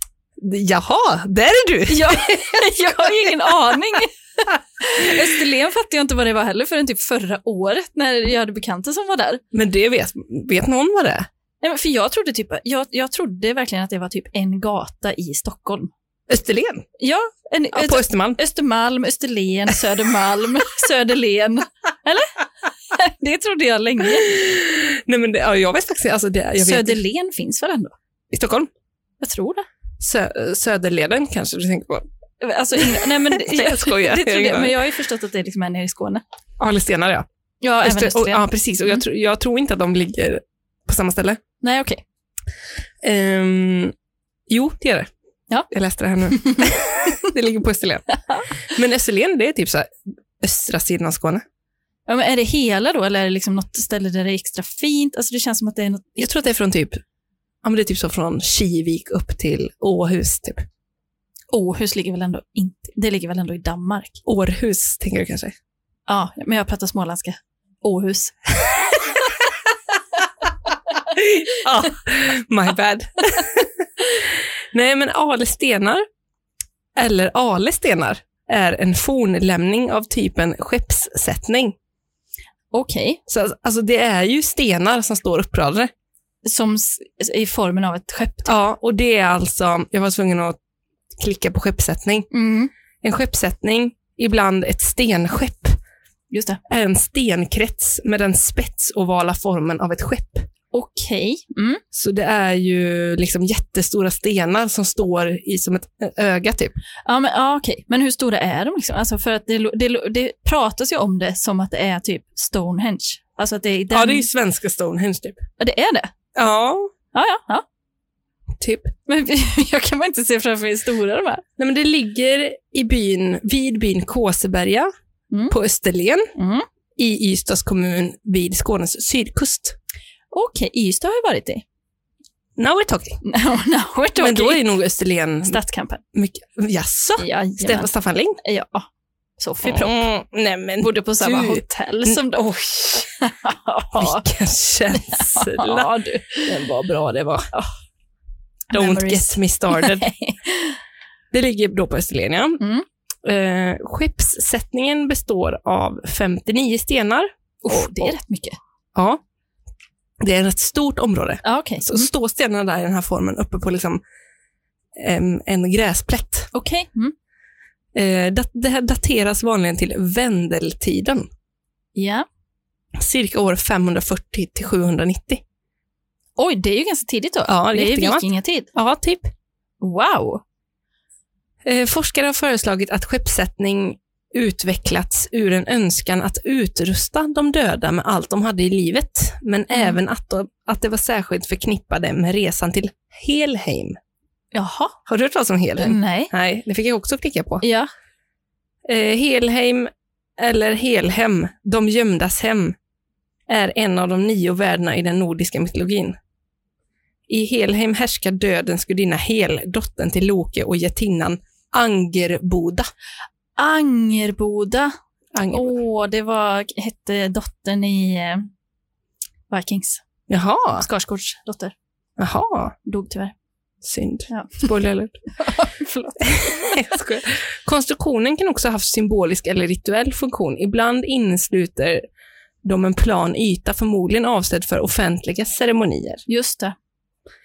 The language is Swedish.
Jaha, där är du! Jag, jag har ingen aning. Österlen fattade jag inte vad det var heller förrän typ förra året när jag hade bekanta som var där. Men det vet, vet någon vad det är? Nej, men för jag trodde, typ, jag, jag trodde verkligen att det var typ en gata i Stockholm. Österlen, Ja, en, ja, Ö- på Östermalm. Östermalm, Österlen, Södermalm, Söderlen. Eller? Det trodde jag länge. Nej, men det, ja, jag vet faktiskt alltså det, jag vet, inte. Söderlen finns väl ändå? I Stockholm? Jag tror det. Sö, söderleden kanske du tänker på? Alltså, in- nej, men, Nej, jag skojar. Det trodde jag, men jag... jag har ju förstått att det liksom är nere i Skåne. Alestenar, ja. Ja, även Öster, och, Österlen. ja, precis. Och jag, Mm. tror- jag tror inte att de ligger på samma ställe. Nej, okej. Ehm, jo, det är det. Ja. Jag läste det här nu. det ligger på Österlen. Men Österlen, det är typ så här östra sidan av Skåne. Ja, men är det hela då, eller är det liksom något ställe där det är extra fint? Alltså det känns som att det är något... Jag tror att det är från typ, ja men det är typ så från Kivik upp till Åhus typ. Åhus ligger väl ändå inte... Det ligger väl ändå i Danmark? Århus tänker du kanske? Ja, men jag pratar småländska. Åhus. Ja, my bad. Nej, men alestenar, eller alestenar, är en fornlämning av typen skeppssättning. Okej. Så alltså- alltså det är ju stenar som står uppradade. Som s- i formen av ett skepp. Ja, och det är alltså, jag var tvungen att klicka på skeppssättning. Mm, En skeppssättning, ibland ett stenskepp, just det. är en stenkrets med den spetsovala formen av ett skepp. Okej. Mm. Så det är ju liksom jättestora stenar som står i som ett öga typ. Ja, men, ja, okej. men hur stora är de? Liksom? Alltså för att det, lo- det, lo- det pratas ju om det som att det är typ Stonehenge. Alltså att det är i den... Ja, det är ju svenska Stonehenge typ. Ja, det är det. Ja, Ja, ja, ja. typ. Men jag kan bara inte se framför mig hur stora de är. Nej, men det ligger i byn, vid byn Kåseberga Mm. på Österlen Mm. i Ystads kommun vid Skånes sydkust. Okej, Ystad har jag varit i. Now we're talking. No, no, we're Men då talking. är nog Österlen... Stadskampen. mycket, jaså? Jajamän. Stefan, Staffan Ling? Ja, Sofie Propp. nej men Bodde på samma Du- hotell som de. Mm, Oj, vilken känsla. Ja, du. Den var bra det var. Don't Memories. get me started. det ligger då på Österlen, ja. Mm. Eh, skeppssättningen består av 59 stenar. Uff, det är rätt mycket. Ja. Det är ett rätt stort område. Ja, okej. Alltså, Så står stenarna där i den här formen uppe på liksom, em, en gräsplätt. Okej. Mm. Eh, dat- det här dateras vanligen till vändeltiden, Ja. cirka år 540 till 790. Oj, det är ju ganska tidigt då. Ja, det är det är jättegammalt. vikingatid. Ja, typ. Wow. Eh, forskare har föreslagit att skeppssättning utvecklats ur en önskan att utrusta de döda med allt de hade i livet, men även att, de, att det var särskilt förknippade med resan till Helheim. Jaha. Har du hört talas om Helheim? Nej. Nej, det fick jag också klicka på. Mm. Ja. Eh, Helheim, eller Helhem, de gömdas hem, är en av de nio världarna i den nordiska mytologin. I Helheim härskar dödens gudinna Hel, dottern till Loke och jättinnan Angerboda. Angerboda. Anger. Åh, det var, hette dottern i eh, Vikings. Jaha, Skarsgårds dotter. jaha, Dog tyvärr. synd. Ja. Spoiler alert. Förlåt. Jag skojar. Konstruktionen kan också ha haft symbolisk eller rituell funktion. Ibland innesluter de en plan yta, förmodligen avsedd för offentliga ceremonier. Just det.